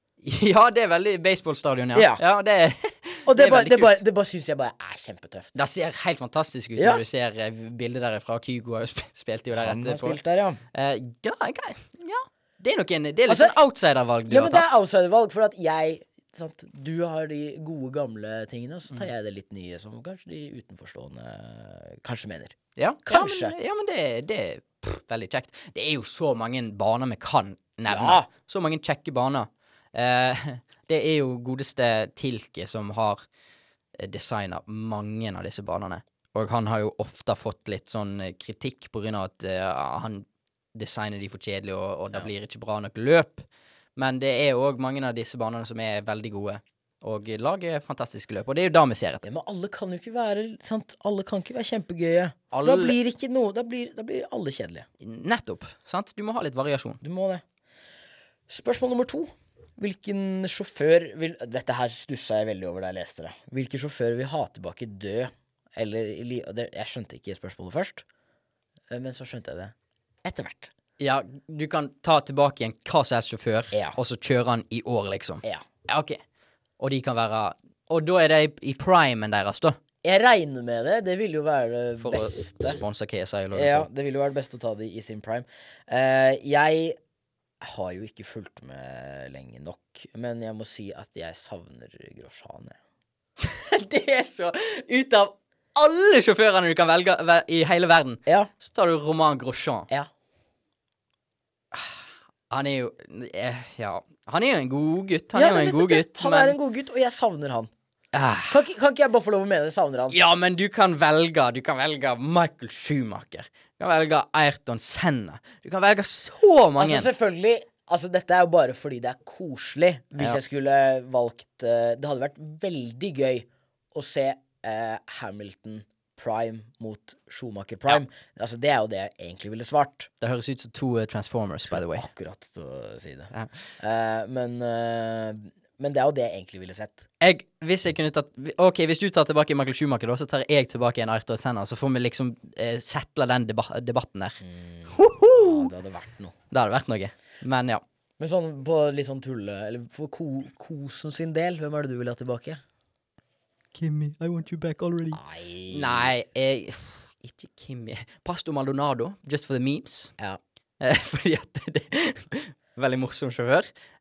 Ja, det er veldig baseballstadion, ja. Ja. det, Og Det det, er bare, veldig det, bare, kult. det bare syns jeg bare er kjempetøft. det ser helt fantastisk ut Ja. når du ser eh, bildet der fra Kygo. har jo sp- Spilte jo der Han har etterpå. spilt der, ja. Eh, ja, jeg, ja. Det er nok en Det er litt Altså- sånn outsidervalg du Ja, men har det er tatt. outsidervalg, for at jeg sant, Du har de gode, gamle tingene, og så Mm. tar jeg det litt nye, som kanskje de utenforstående kanskje mener. Ja, Ja, Kanskje. men, ja, men det, det er pff, veldig kjekt. Det er jo så mange baner vi kan nevne. Ja. Så mange kjekke baner. Eh, det er jo godeste Tilke som har designa mange av disse banene. Og han har jo ofte fått litt sånn eh, kritikk på grunn av at eh, han designer de for kjedelig, og, og det Ja. blir ikke bra nok løp. Men det er òg mange av disse banene som er veldig gode, og lager fantastiske løp. Og det er jo det vi ser etter. Ja, men alle kan jo ikke være sant? Alle kan ikke være kjempegøye. For Da Alle- blir ikke noe Da blir, da blir alle kjedelige. Nettopp. sant? Du må ha litt variasjon. Du må det. Spørsmål nummer to. Hvilken sjåfør vil Dette her stussa jeg veldig over da jeg leste det. Hvilken sjåfør vil ha tilbake død eller i li... og det- Jeg skjønte ikke spørsmålet først, eh, men så skjønte jeg det etter hvert. Ja, du kan ta tilbake igjen hva som helst sjåfør, Ja. og så kjøre han i år, liksom. Ja. Ja, ok. Og de kan være Og da er det i, i primen deres, da. Jeg regner med det. Det ville jo være det For å beste. sponse KSI. eller Ja, noe. det ville jo være det beste å ta det i sin prime. Eh, jeg har jo ikke fulgt med lenge nok, men jeg må si at jeg savner Grosjan. jeg. det er så Ut av alle sjåførene du kan velge ve- i hele verden, Ja, så tar du Roman Grosjean. ja. Han er jo eh, Ja. Han er jo en god gutt. Han ja, er jo det en vet god jeg. gutt, Han er en god gutt, og jeg savner han. Ah. Kan ikke, kan ikke jeg bare få lov å mene jeg savner han? Ja, men du kan velge. Du kan velge Michael Schumacher. Du kan velge Ayrton Senna. Du kan velge så mange. Altså, selvfølgelig Altså, dette er jo bare fordi det er koselig. Hvis Ja. jeg skulle valgt eh, Det hadde vært veldig gøy å se eh, Hamilton prime mot Schumacher prime. Altså, det er jo det jeg egentlig ville svart. Det høres ut som to eh, Transformers, by the way. Akkurat til å si det. Ja. Eh, men, eh, men det er jo det jeg egentlig ville sett. Jeg, hvis jeg kunne tatt Ok, hvis du tar tilbake Michael Schumacher, da, så tar jeg tilbake en Ayrton Senna, så får vi liksom eh, settle den deba debatten der. Ja, det hadde vært noe. Det hadde vært noe. Men ja. Men sånn på litt sånn tulle Eller for ko, kosen sin del, hvem er det du vil ha tilbake? Kimmy, I want you back already. Nei. Nei, jeg Ikke Kimmy. Pasto Maldonado, just for the memes. Ja. Eh, fordi at det, det Veldig morsom sjåfør.